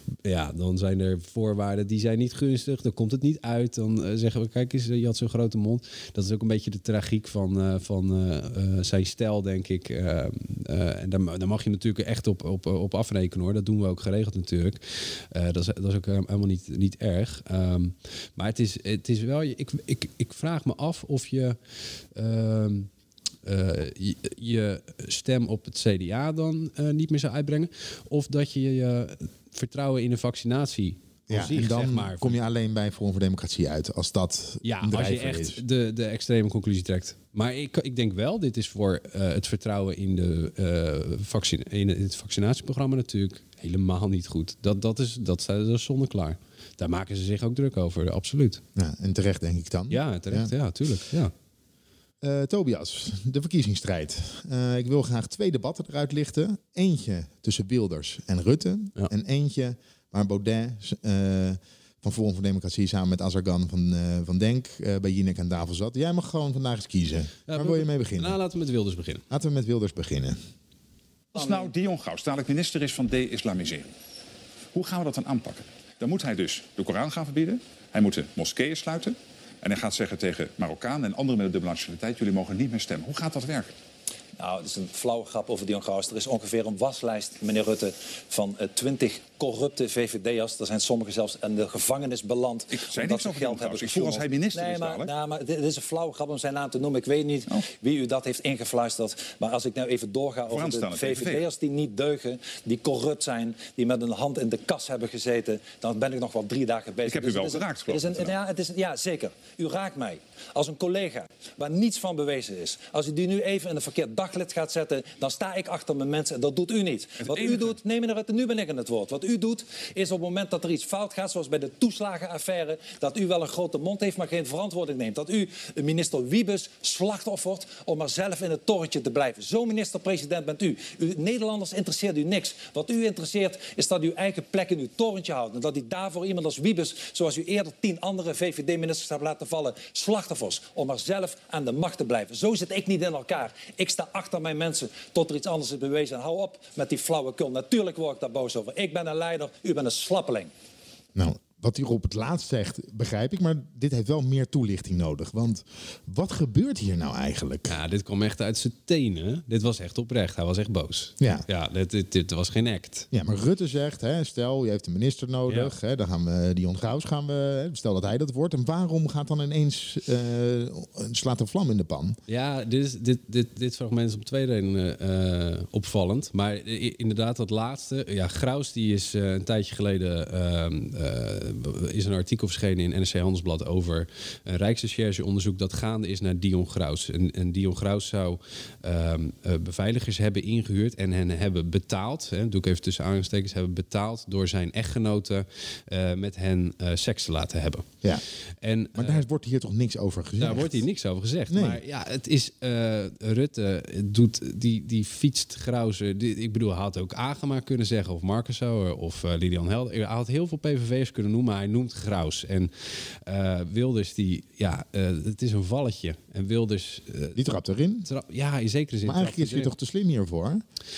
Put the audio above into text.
ja, dan zijn er voorwaarden die zijn niet gunstig. Dan komt het niet uit. Dan eh, zeggen we, kijk eens, je had zo'n grote mond. Dat is ook een beetje de tragiek van, van zijn stijl, denk ik. En daar, ma- daar mag je natuurlijk echt op, op, op afrekenen hoor. Dat doen we ook geregeld natuurlijk. Dat, is, dat is ook helemaal niet, niet erg. Ehm, maar het is, het is wel, ik, ik, ik vraag me af of je... ehm, eh, je, je stem op het CDA dan eh, niet meer zou uitbrengen. Of dat je je vertrouwen in de vaccinatie Ja, zich, en dan zeg maar, kom je alleen bij Forum voor Democratie uit. Als dat ja, een als je is. echt de, de extreme conclusie trekt. Maar ik, ik denk wel, dit is voor eh, het vertrouwen in, de, eh, vaccin in het vaccinatieprogramma natuurlijk helemaal niet goed. Dat, dat, is, dat, dat is zonneklaar. Daar maken ze zich ook druk over, absoluut. Ja, en terecht denk ik dan. Ja, terecht, ja, tuurlijk. Ja. Eh, Tobias, de verkiezingsstrijd. Eh, ik wil graag twee debatten eruit lichten. Eentje tussen Wilders en Rutte. En eentje waar Baudet eh, van Forum voor Democratie samen met Azargan van, eh, van Denk eh, bij Jinek aan tafel zat. Jij mag gewoon vandaag eens kiezen. Waar wil je mee beginnen? Nou, laten we met Wilders beginnen. Laten we met Wilders beginnen. Als nou Dion Gauws dadelijk minister is van de-islamisering, hoe gaan we dat dan aanpakken? Dan moet hij dus de Koran gaan verbieden. Hij moet de moskeeën sluiten. En hij gaat zeggen tegen Marokkanen en anderen met een dubbele nationaliteit... jullie mogen niet meer stemmen. Hoe gaat dat werken? Nou, het is een flauwe grap over Dion Graus. Er is ongeveer een waslijst, meneer Rutte, van twintig corrupte VVD'ers. Er zijn sommigen zelfs in de gevangenis beland. Ik zei niks over Dion Graus. Ik vroeg als hij minister nee, is maar, dadelijk. nou, maar dit is een flauwe grap om zijn naam te noemen. Ik weet niet wie u dat heeft ingefluisterd. Maar als ik nou even doorga over de. VVD'ers die niet deugen, die corrupt zijn, die met een hand in de kas hebben gezeten, dan ben ik nog wel drie dagen bezig. Ik heb u Dus wel geraakt, geloof ik, ja, het is, ja, zeker. U raakt mij. Als een collega waar niets van bewezen is. Als u die nu even in een verkeerd daglid gaat zetten, dan sta ik achter mijn mensen. En dat doet u niet. Wat u doet, nee meneer Rutte, nu ben ik aan het woord. Wat u doet, is op het moment dat er iets fout gaat, zoals bij de toeslagenaffaire, dat u wel een grote mond heeft, maar geen verantwoording neemt. Dat u minister Wiebes slachtoffert om maar zelf in het torentje te blijven. Zo minister-president bent u. u. Nederlanders interesseert u niks. Wat u interesseert, is dat u uw eigen plek in uw torentje houdt. En dat u daarvoor iemand als Wiebes, zoals u eerder tien andere VVD-ministers hebt laten vallen, slachtoffers, om maar zelf aan de macht te blijven. Zo zit ik niet in elkaar. Ik sta achter mijn mensen tot er iets anders is bewezen. En hou op met die flauwekul. Natuurlijk word ik daar boos over. Ik ben een leider, u bent een slappeling. Nou, wat u op het laatst zegt, begrijp ik. Maar dit heeft wel meer toelichting nodig. Want wat gebeurt hier nou eigenlijk? Ja, dit kwam echt uit zijn tenen. Dit was echt oprecht. Hij was echt boos. Ja. Ja, dit, dit, dit was geen act. Ja, maar Rutte zegt, hè, stel je heeft een minister nodig, hè, dan gaan we Dion Graus gaan we, stel dat hij dat wordt. En waarom gaat dan ineens eh, slaat een vlam in de pan? Ja, dit, is, dit, dit, dit fragment is om twee redenen eh, opvallend. Maar inderdaad, dat laatste. Ja, Graus die is eh, een tijdje geleden ehm, eh, is een artikel verschenen in NRC Handelsblad over een Rijksrecherche-onderzoek dat gaande is naar Dion Graus. En, en Dion Graus zou ehm, eh, beveiligers hebben ingehuurd en hen hebben betaald, hè, doe ik even tussen aanstekens, hebben betaald door zijn echtgenoten eh, met hen eh, seks te laten hebben. Ja. En, Maar daar wordt hier toch niks over gezegd? daar wordt hier niks over gezegd. Nee. Maar ja, het is eh, Rutte doet die, die fietst. Die, ik bedoel, hij had ook Agema kunnen zeggen of Marcus of eh, Lilian Helder. Hij had heel veel PVV'ers kunnen noemen, maar hij noemt Graus. En eh, Wilders die, ja, eh, het is een valletje. En Wilders eh, Die trapt erin. ja, in zekere zin. Maar eigenlijk is hij toch te slim hiervoor?